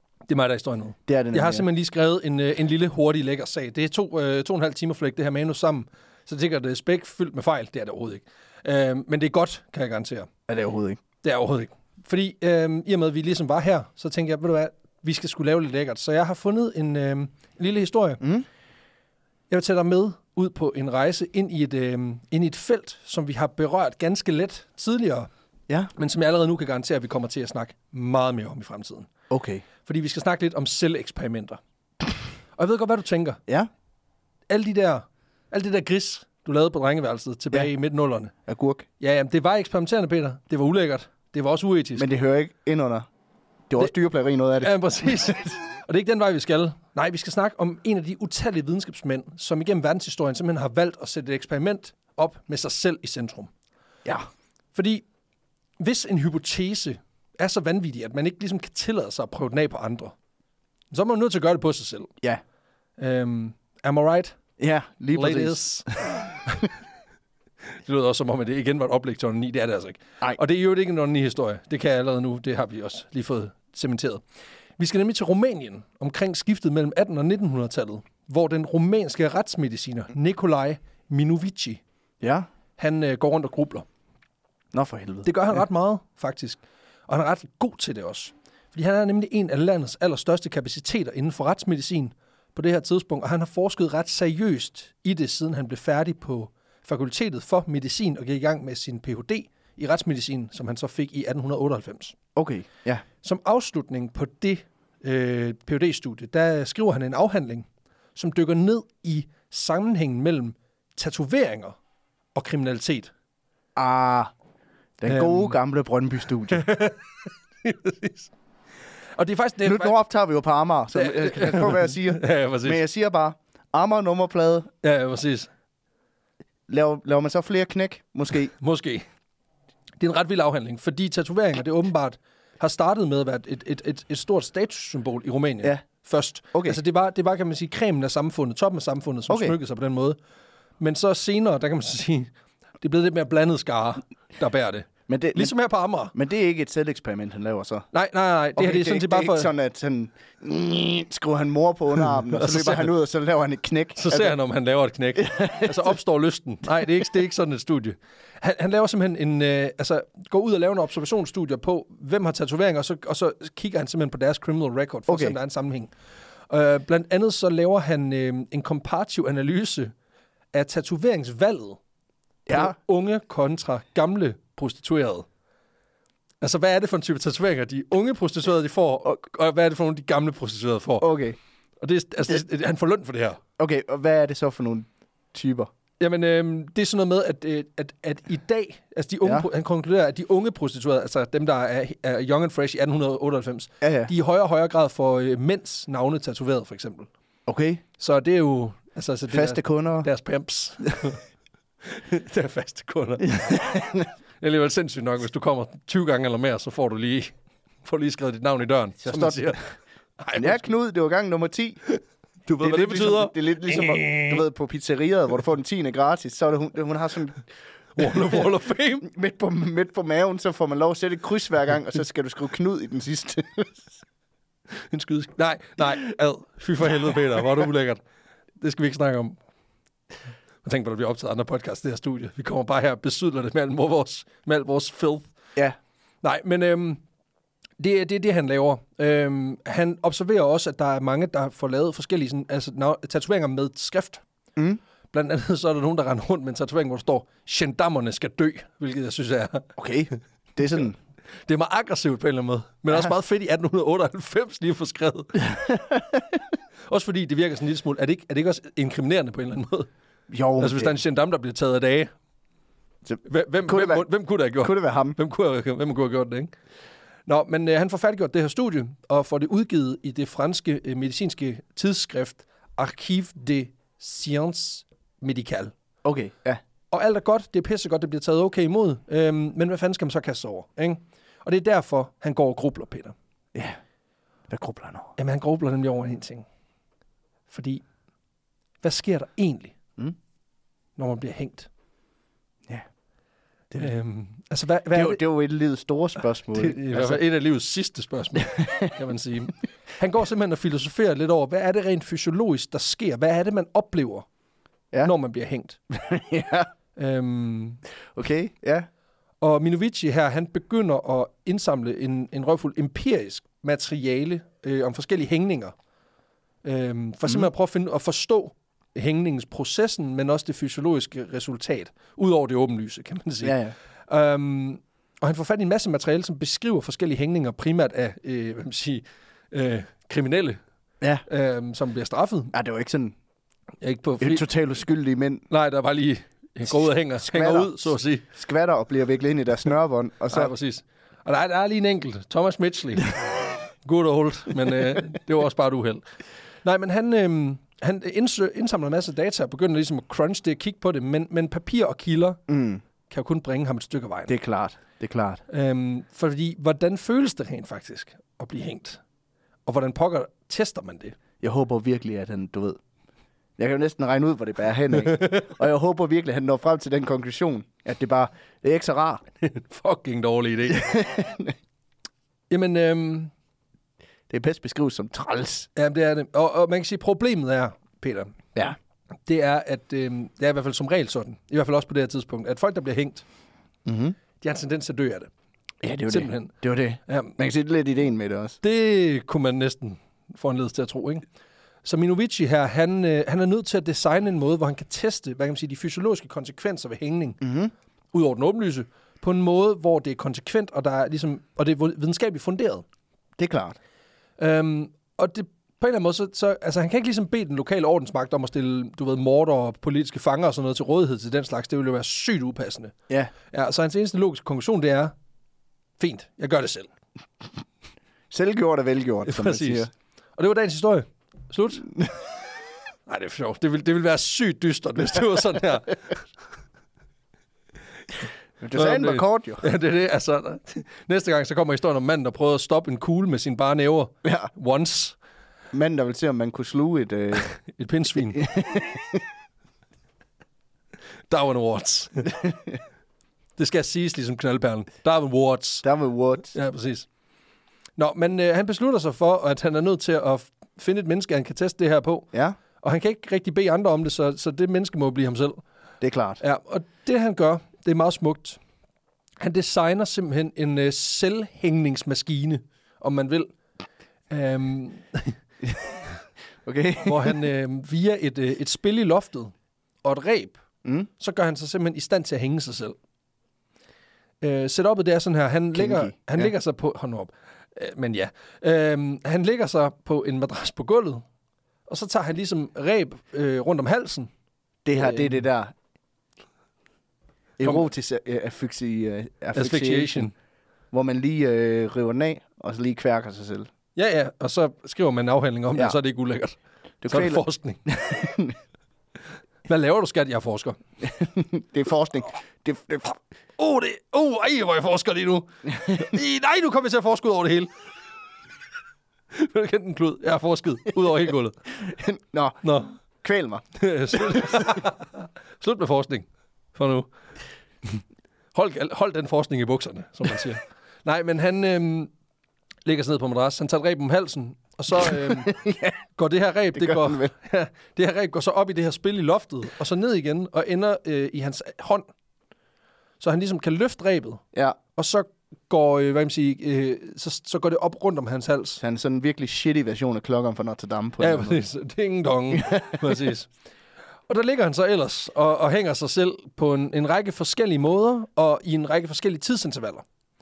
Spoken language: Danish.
Det er mig, der er i historien nu. Det er det Jeg har nemlig, ja. simpelthen lige skrevet en, øh, en lille, hurtig, lækker sag. Det er to, øh, to og en halv time at flække det her manus sammen. Så jeg tænker, at det er spæk fyldt med fejl. Det er det overhovedet ikke. Øh, men det er godt, kan jeg garantere. Ja, det er overhovedet ikke. Det er jeg overhovedet ikke. Fordi øh, i og med, at vi ligesom var her, så tænkte jeg, ved du hvad, vi skal skulle lave lidt lækkert. Så jeg har fundet en, øh, en lille historie. Mm. Jeg vil tage dig med ud på en rejse ind i, et, øh, ind i et felt, som vi har berørt ganske let tidligere, Ja, men som jeg allerede nu kan garantere, at vi kommer til at snakke meget mere om i fremtiden. okay. Fordi vi skal snakke lidt om selveksperimenter. Og jeg ved godt, hvad du tænker. Ja, Alle de der, alle det der gris, du lavede på drengeværelset tilbage Ja. ja. i midten agurk. Ja, jamen, det var eksperimenterende, Peter. Det var ulækkert. Det var også uetisk. Men det hører ikke ind under. Det var også dyreplageri, noget af det. Ja, præcis. Og det er ikke den vej, vi skal. Nej, vi skal snakke om en af de utallige videnskabsmænd, som igennem verdenshistorien simpelthen har valgt at sætte et eksperiment op med sig selv i centrum. Ja. Fordi hvis en hypotese er så vanvittig, at man ikke ligesom kan tillade sig at prøve den af på andre, så er man nødt til at gøre det på sig selv. Ja, Øhm, am I right? ja lige præcis. Ladies. det lyder også som om, at det igen var et oplæg til onani. Det er det altså ikke. Nej. Og det er jo ikke en onani-historie. Det kan jeg allerede nu. Det har vi også lige fået cementeret. Vi skal nemlig til Rumænien omkring skiftet mellem 18 og 1900-tallet, hvor den rumænske retsmediciner Nikolai Minovici, Ja. han øh, går rundt og grubler. Nå for helvede. Det gør han ret meget, faktisk. Og han er ret god til det også. Fordi han er nemlig en af landets allerstørste kapaciteter inden for retsmedicin på det her tidspunkt, og han har forsket ret seriøst i det, siden han blev færdig på fakultetet for medicin og gik i gang med sin Ph.D. i retsmedicin, som han så fik i 1898. Okay, ja. Som afslutning på det øh, phd studie der skriver han en afhandling, som dykker ned i sammenhængen mellem tatoveringer og kriminalitet. Ah, den gode Øhm. gamle Brøndby-studie. Og det er faktisk... Det er nu, fa- nu optager vi jo på Amager, så Ja, jeg kan passe på, hvad jeg siger. Ja, ja, præcis. Men jeg siger bare, Amager nummerplade, Ja, ja, præcis. laver, laver man så flere knæk, måske? Måske. Det er en ret vild afhandling, fordi tatoveringer, det er åbenbart har startet med at være et, et, et, et stort statussymbol i Rumænien Ja. først. Okay. Altså det var, det var, kan man sige, cremen af samfundet, toppen af samfundet, som Okay. okay. smykkede sig på den måde. Men så senere, der kan man så sige, det er blevet lidt mere blandet skare, der bærer det. Men det, Ligesom her på Amager. men, men det er ikke et selveksperiment, han laver så. Nej, nej, nej. Det okay, her det er sådan set bare det er for... ikke sådan, at han mm, skriver han mor på underarmen, og Og så så løber ser han han- ud, og så laver han et knæk. Så ser han, om han laver et knæk. altså opstår lysten. Nej, det er ikke, det er ikke sådan et studie. Han, han laver simpelthen en... Øh, altså, går ud og laver en observationsstudie på, hvem har tatoveringer, og så, og så kigger han simpelthen på deres criminal record, for Okay. okay. at se, om der er en sammenhæng. Øh, blandt andet så laver han øh, en komparativ analyse af tatoveringsvalget Ja. på unge kontra gamle prostituerede. Altså, hvad er det for en type tatoveringer, de unge prostituerede de får, og, og hvad er det for nogle, de gamle prostituerede får? Okay. Og det, er- altså, det, er- han får løn for det her. Okay, og hvad er det så for nogle typer? Jamen, øh, det er sådan noget med, at, øh, at, at i dag, altså de unge, Ja. ja. han konkluderer, at de unge prostituerede, altså dem, der er, er young and fresh i 1898, Ja, ja. de i højere og højere grad får øh, mænds navne tatoveret, for eksempel. Okay, Så det er jo altså, altså det er faste kunder. deres pimps. det er faste kunder. det er alligevel sindssygt nok, hvis du kommer 20 gange eller mere, så får du lige, får lige skrevet dit navn i døren. Så står- siger. Ej, Ja, Knud, det var gang nummer 10. du ved, er hvad det lidt betyder. Ligesom, det er lidt ligesom, at- du ved, på pizzeriet, hvor du får den 10. gratis, så er det, hun, hun har sådan Wall of, wall of fame. midt på, midt på maven, så får man lov at sætte et kryds hver gang, og så skal du skrive Knud i den sidste. En skydesk. Nej, nej, ad. Fy for helvede, Peter. Hvor er du ulækkert. Det skal vi ikke snakke om. Jeg tænker på, at der bliver optaget andre podcasts i det her studie. Vi kommer bare her og besydler det med, al vores, med al vores filth. ja. Nej, men øhm, det, er- det er det, han laver. Øhm, han observerer også, at der er mange, der får lavet forskellige sådan, altså, nav- tatoveringer med skrift. Mm. Blandt andet så er der nogen, der render rundt med en tatovering, hvor der står, gendammerne skal dø, hvilket jeg synes er... Okay, det er sådan... Det er meget aggressivt på en eller anden måde, men ja. også meget fedt i 1898 lige at få skrevet. også fordi det virker sådan en lille smule. Er det, ikke, er det ikke også inkriminerende på en eller anden måde? Jo, altså hvis der er en gendarm, der bliver taget af dage. Så- Hvem, hvem, Kunne kunne det være- hvem, hvem, hvem kunne der have gjort kunne det være ham? Hvem kunne, have- hvem kunne have gjort det, ikke? Nå, men øh, han får færdiggjort det her studie, og får det udgivet i det franske øh, medicinske tidsskrift Archive de Sciences Médicales. Okay, ja. Og alt er godt, det er pissegodt, det bliver taget okay imod, øhm, men hvad fanden skal man så kaste sig over, ikke? Og det er derfor, han går og grubler, Peter. Ja. Hvad grubler han over? Jamen, han grubler nemlig over en ting. Fordi, hvad sker der egentlig, Mm. når man bliver hængt? Ja. Det er, øhm, altså, hvad, hvad Det er, er jo, det er jo et livets store spørgsmål. Det er i hvert altså, fald et af livets sidste spørgsmål, kan man sige. Han går simpelthen og filosoferer lidt over, hvad er det rent fysiologisk, der sker? Hvad er det, man oplever, Ja. ja. når man bliver hængt? ja. Øhm, Okay, ja. og Minovici her, han begynder at indsamle en, en røvfuld empirisk materiale øh, om forskellige hængninger. Øhm, for Mhm. simpelthen at prøve at, finde, at forstå hængningens processen, men også det fysiologiske resultat, udover det åbenlyse, kan man sige. Ja, ja. Øhm, og han får fat i en masse materiale, som beskriver forskellige hængninger, primært af øh, hvad man siger, øh, kriminelle, Ja. øh, som bliver straffet. Ja, det var ikke sådan Ikke på, fordi, et totalt uskyldige mænd nej, der var lige jeg går ud og hænger, hænger Skvatter. ud, så at sige. skvatter og bliver viklet ind i deres snørbånd, og Så. så... Nej, præcis. Og der er, der er lige en enkelt, Thomas Mitchell. Good old, men øh, det var også bare et uheld. Nej, men han, øh, han indsø, indsamler en masse data og begynder ligesom at crunch det og kigge på det, men, men papir og kilder Mm, kan jo kun bringe ham et stykke af vejen. det er klart, det er klart. Øhm, fordi, hvordan føles det rent faktisk at blive hængt? Og hvordan pokker tester man det? Jeg håber virkelig, at han, du ved... Jeg kan jo næsten regne ud, hvor det bærer hen af. og jeg håber virkelig, at han når frem til den konklusion, at det bare det er ikke så rart. Fucking dårlig idé. Jamen, øhm, Det er bedst beskrives som træls. jamen, det er det. Og, og man kan sige, problemet er, Peter, Ja. det er, at øhm, det er i hvert fald som regel sådan, i hvert fald også på det her tidspunkt, at folk, der bliver hængt, Mm-hmm. de har en tendens til at dø af det. Ja, det var Simpelthen. det. Det var det. Ja, Man kan se lidt ideen med det også. det kunne man næsten få en til at tro, ikke? Så Minovici her, han, øh, han er nødt til at designe en måde, hvor han kan teste, hvad kan man sige, de fysiologiske konsekvenser ved hængning. Mm-hmm. ud over den åbenlyse, på en måde, hvor det er konsekvent, og, der er ligesom, og det er videnskabeligt funderet. Det er klart. Øhm, og det, på en eller anden måde, så, så altså, han kan ikke ligesom bede den lokale ordensmagt om at stille, du ved, morder og politiske fanger og sådan noget til rådighed til den slags. Det ville jo være sygt upassende. Ja. Ja, så hans eneste logiske konklusion, det er, fint, jeg gør det selv. Selvgjort og velgjort, som man Præcis. siger. Og det var dagens historie. Slut. Nej, det er sjovt. Det ville, det ville være sygt dystert, hvis det var sådan her. Du sagde, den var det- kort jo. Ja, det er det. Altså, næste gang, så kommer historien om manden, der prøvede at stoppe en kugle med sine bare næver. Ja. Once. Manden, der vil se, om man kunne sluge et... Øh... Et pindsvin. Darwin Awards. det skal siges ligesom knaldperlen. Darwin Awards. Der var what? Ja, præcis. Nå, men øh, han beslutter sig for, at han er nødt til at f- finde et menneske, han kan teste det her på. Ja, Og han kan ikke rigtig bede andre om det, så, så det menneske må blive ham selv. det er klart. Ja, og det han gør, det er meget smukt. Han designer simpelthen en øh, selvhængningsmaskine, om man vil. Øhm, Okay? hvor han øh, via et, øh, et spil i loftet og et ræb, Mm. så gør han sig simpelthen i stand til at hænge sig selv. Øh, setupet det er sådan her, han, ligger, han ja. ja. ligger sig på, hold nu op, øh, men ja, øh, han ligger sig på en madras på gulvet, og så tager han ligesom ræb øh, rundt om halsen, Det her, Øh. det er det der... Kom. Erotisk øh, affixi, øh, asphyxiation. affixation, hvor man lige øh, river den af, og så lige kværker sig selv. Ja, ja, og så skriver man en afhandling om ja. Ja. det, så er det ikke ulækkert. Du Så er det kvæler- forskning. Hvad laver du, skat? Jeg er forsker. Det er forskning. Det, det, Oh, det, oh, ej, hvor jeg forsker lige nu. I, nej, nu kommer jeg til at forske ud over det hele. Vil du kende den klud? Jeg har forsket ud over hele gulvet. Nå, Nå, kvæl mig. slut. slut med forskning for nu. Hold, hold den forskning i bukserne, som man siger. Nej, men han øhm, ligger sig ned på madras. Han tager et reb om halsen, og så øhm, går det her reb, det, gør går, han vel. ja, det her reb går så op i det her spil i loftet, og så ned igen, og ender øh, i hans hånd. Så han ligesom kan løfte rebet, Ja, og så går, øh, hvad kan man sige, øh, så, så går det op rundt om hans hals. så han er sådan en virkelig shitty version af klokken fra Notre Dame på en Ja, eller anden måde. præcis. Ding dong. præcis. Og der ligger han så ellers og, og hænger sig selv på en, en række forskellige måder og i en række forskellige tidsintervaller.